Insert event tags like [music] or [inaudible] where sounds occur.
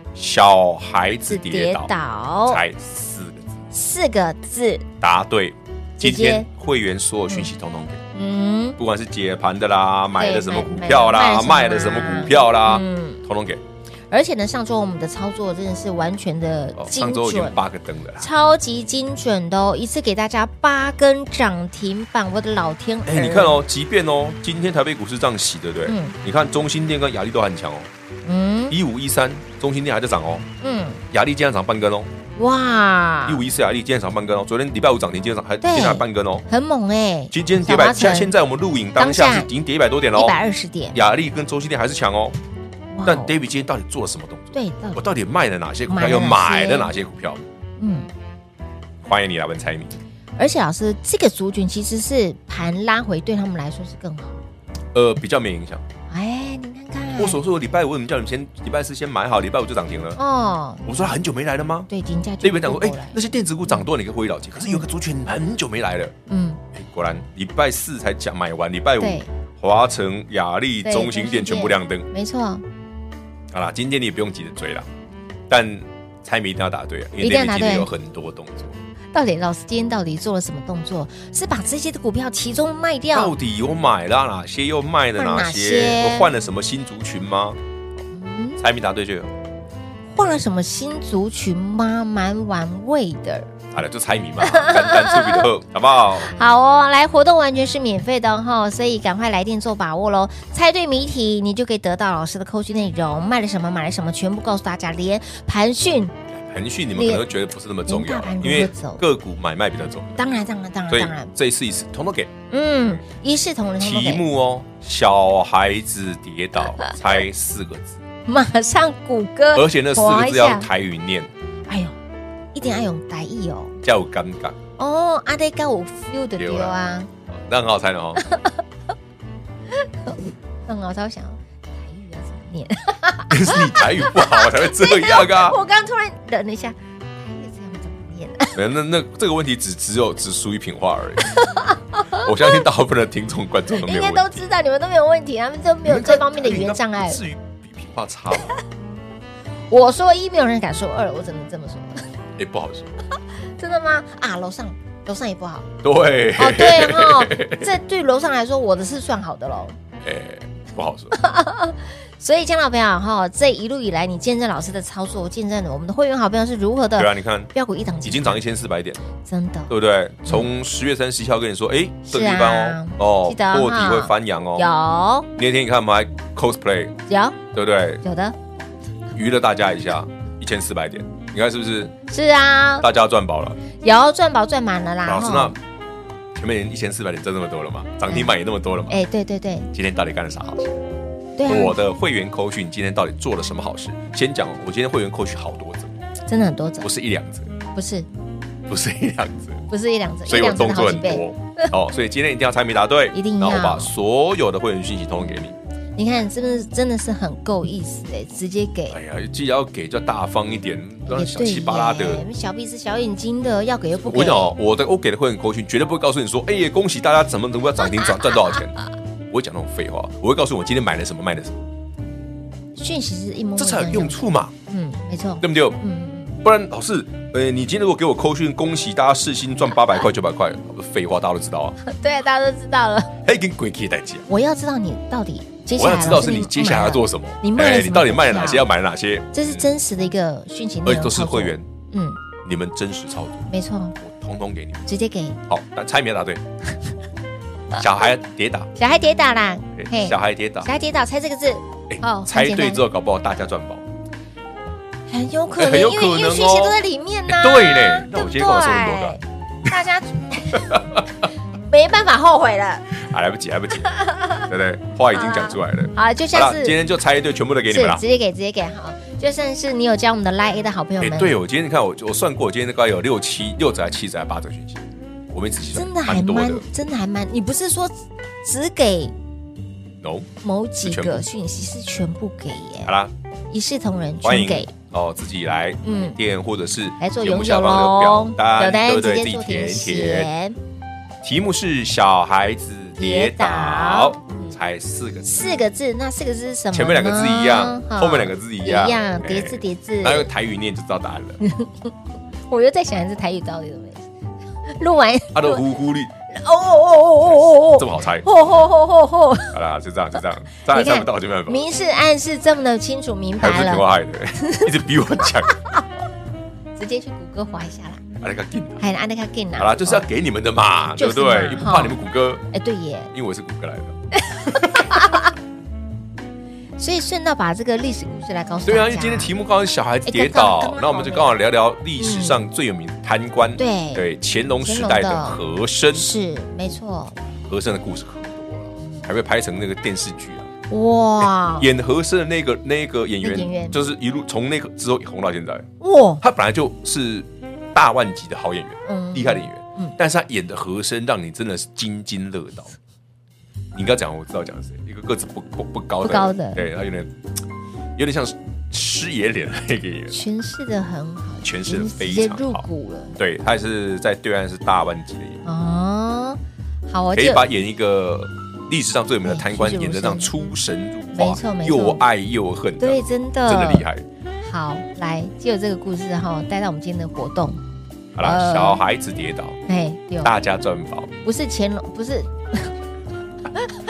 小孩子跌跌倒，倒猜四个字，四个字，答对。直接今天会员所有讯息通通给，嗯，不管是解盘的啦，买的什买么股票啦，买卖了的什什么么啊股票啦，嗯通通给。而且呢，上周我们的操作真的是完全的哦，精上周已准经，八个灯了啦。超级精准的哦，一次给大家八根涨停板，我的老天儿！哎，你看，哦，即便哦，今天台北股市这样洗，对不对？嗯你看中心店跟雅力都很强哦，嗯一五一三，中心店还在涨哦，嗯，雅力今天涨半根哦，哇一，五一四雅力今天涨半根哦，昨天礼拜五涨停，今天涨还啊对今天还半根哦。很猛哎、今天跌小百，麻现城现在我们录影当下当下是已经跌一百多点了1一哦。百二十点，雅力跟中心店还是强哦，哇哦但 David 今天到底做了什么动作？对到我底到底卖了哪些股票，买了又哪买些了哪些股票？嗯，欢迎你来问猜谜。而且老师这个族群其实是盘拉回，对他们来说是更好。呃，比较没影响。哎，你看看，我所说的礼拜五，我们叫你们先礼拜四先买好，礼拜五就涨停了。哦，我说很久没来了吗？对，金价就那边讲说，过哎来，那些电子股涨多，你可以回了解。可是有个族群很久没来了，嗯，哎，果然礼拜四才讲买完，礼拜五对华城、雅力、对中兴店全部亮灯。没错，好啦，今天你也不用急着追了，但猜谜一定要答对啊，因一为定要那答对边今天有很多动作，到底老师今天到底做了什么动作？是把这些的股票其中卖到掉？底有买了哪些，又卖了哪换哪些些，换了什么新族群吗？嗯，猜谜答对就有。换了什么新族群吗？蛮玩味的。好了，就猜谜嘛， [laughs] 单单出比的后，好不好？好哦，来活动完全是免费的哈、所以赶快来电做把握喽！猜对谜题，你就可以得到老师的扣讯内容，卖了什么，买了什么，全部告诉大家，连盘讯，腾讯你们可能觉得不是那么重连要啊大盘，如何因为走个股买卖比较重要，当然，当然，当然，所以当然，这一次一次统统给嗯，一视同仁，通通题给目哦。小孩子跌倒，猜四个字，马上谷歌，而且那四个字要用台，台语念，哎呦，一定要用台语哦。叫尴 [laughs] 尬，哦，阿呆跟我 feel 的对丢啊，那很好猜的哦。 [laughs] 嗯，我超想台语啊要怎么念？可是你台语不好才会这样啊。 [laughs] 我刚突然忍了一下，台语这样怎么念？没有那那这个问题只只有只属于品话而已。 [laughs] 我相信大部分的听众观众都没应有该问都题，知道，你们都没有问题，他们都没有这方面的语言障碍不。至于比品话差吧？我说一，没有人敢说二，我只能这么说。 [laughs] [laughs] 也不好说。真的吗？啊，楼上楼上也不 [laughs] 好对，哦，对哦，这对楼上来说，我的是算好的喽。哎，不好说。所以，亲爱的朋友哈，这一路以来，你见证老师的操作，见证了我们的会员好朋友是如何对啊，的你看标股一档接已一档经涨一千四百点，真的对不对？从十月三十一号跟你说，哎，这个地嗯啊方哦，记得哦，哈破底会翻阳哦。有那天你看我们还 cosplay，有对不对？有的，娱乐大家一下，一千四百点，你看是不是？是啊，大家赚饱了。有赚饱赚满了啦。老师，哈那前面一千四百点赚那么多了嘛，涨停板也那么多了嘛，哎，对对对今天到底干了啥好事？对我啊，的会员扣讯今天到底做了什么好事？先讲哦，我今天会员扣讯好多则，真的很多折不，是一两则，不是不是一两则，不是一两折，所以一我两折动的作好几很倍。多哦，所以今天一定要猜谜答对，一定要然后我把所有的会员讯息通通给你。你看，是不是真的是很够意思哎？直接给。哎呀，既然要给就大方一点，不也然小对气巴拉耶的。，小鼻子小眼睛的，要给又不我给。跟你讲哦，我的我给的会员扣讯绝对不会告诉你说，哎呀，恭喜大家怎么怎 [laughs] 么涨停涨赚多少钱，我会讲那种废话，我会告诉你我今天买了什么卖了什么，讯息是一模模一样这才有用。处嘛，嗯，没错。对不对？嗯，不然老师，呃，你今天如果给我扣讯，恭喜大家世新赚八百块、九百块，废话大家都知道 [laughs] 啊， [laughs] 对啊，大家都知道了。还跟鬼可以代价。我要知道你到底接下啊我来要知道老师是你接下来要做什么，你卖了哎什么你到底卖了哪些，股票要买了哪些，这是真实的一个讯息内容，而哎且都是会员。，嗯，你们真实操作，没错，我通通给你们。直接给好，那猜谜答对， [laughs] 小孩跌倒，小孩跌倒啦哎。嘿，小小孩跌倒，孩跌倒，猜这个字哎哦很猜简对单之后，搞不好大家赚饱。很有可哎能，很有因为可能因为哦讯息都在里面呐。哎对嘞那对我不今天干嘛收那么多对？大家没办法后悔了。啊，来不及，来不及，对不对？话已经讲出来了。 [laughs] 好，就好像了，是今天就猜对，全部都给你们是了直。接给直接给好，就算是你有加我们的 Line A 的好朋友哎们，，对哦，我今天你看我我算过，我今天大概有六七六折、还七折、还八折讯息，我们仔细算，真的还蛮多蛮的。真的还蛮，你不是说只给 no，某几是全个部讯息，是全部给耶好，啦，一视同仁，欢全迎给。哦，自己来嗯店或者是来做节拥有目下方的喽表，单，表单对不直对？接自己做填填一填。写，题目是小孩子跌倒跌倒嗯，才四个字，四个字，那四个字是什么呢？前面两个字一样，好后面两个字一样，一样，哎叠字叠字。那用台语念就知道答案了。 [laughs] 我又在想，这台语到底怎么回事？录完 [laughs] 啊他的呼呼力，哦哦哦哦这哦么 [laughs] 好猜哦，。吼吼吼吼吼！好啦，就这样，就这样，再来你看猜不到就没办法。明示暗示这么的清楚明还有白这牛了，害的， [laughs] 一直比我强，直接去谷歌划一下啦。啊那个劲啊。还有安德卡给拿，好啦，就是要给你们的嘛，对就是不对？嘛又不哈怕你们谷歌，哦哎，对耶，因为我是谷歌来的。所以顺道把这个历史故事来告诉对大啊，因为家今天题目刚好是小孩子哎跌刚刚倒刚，那我们就刚好聊聊历史嗯上最有名的贪官，对对，乾隆时代乾的隆和珅，是没错，和珅的故事可多了，还被拍成那个电视剧啊。哇演和珅的那个那个演员，哦那演员就是一路从那个之后红到现在，哇，他本来就是大腕级的好演员，嗯厉害的演员，嗯但是他演的和珅让你真的是津津乐道。你刚讲，我知道讲谁，一个个子不不不高的，不高的对他有点有点像师爷脸的那个演员，诠释的很好，诠释得已经非嗯直接常入好股了对他也是在对岸是大腕级的演员，哦。好，我可就以把演一个历史上最有名的贪官哎栩栩演如得生让出神入化，没错没错又爱又恨，对，真的真的厉害。好，来，借由这个故事哈，带到我们今天的活动。好啦，呃小孩子跌倒，哎，有，大家赚宝。不是乾隆，不是，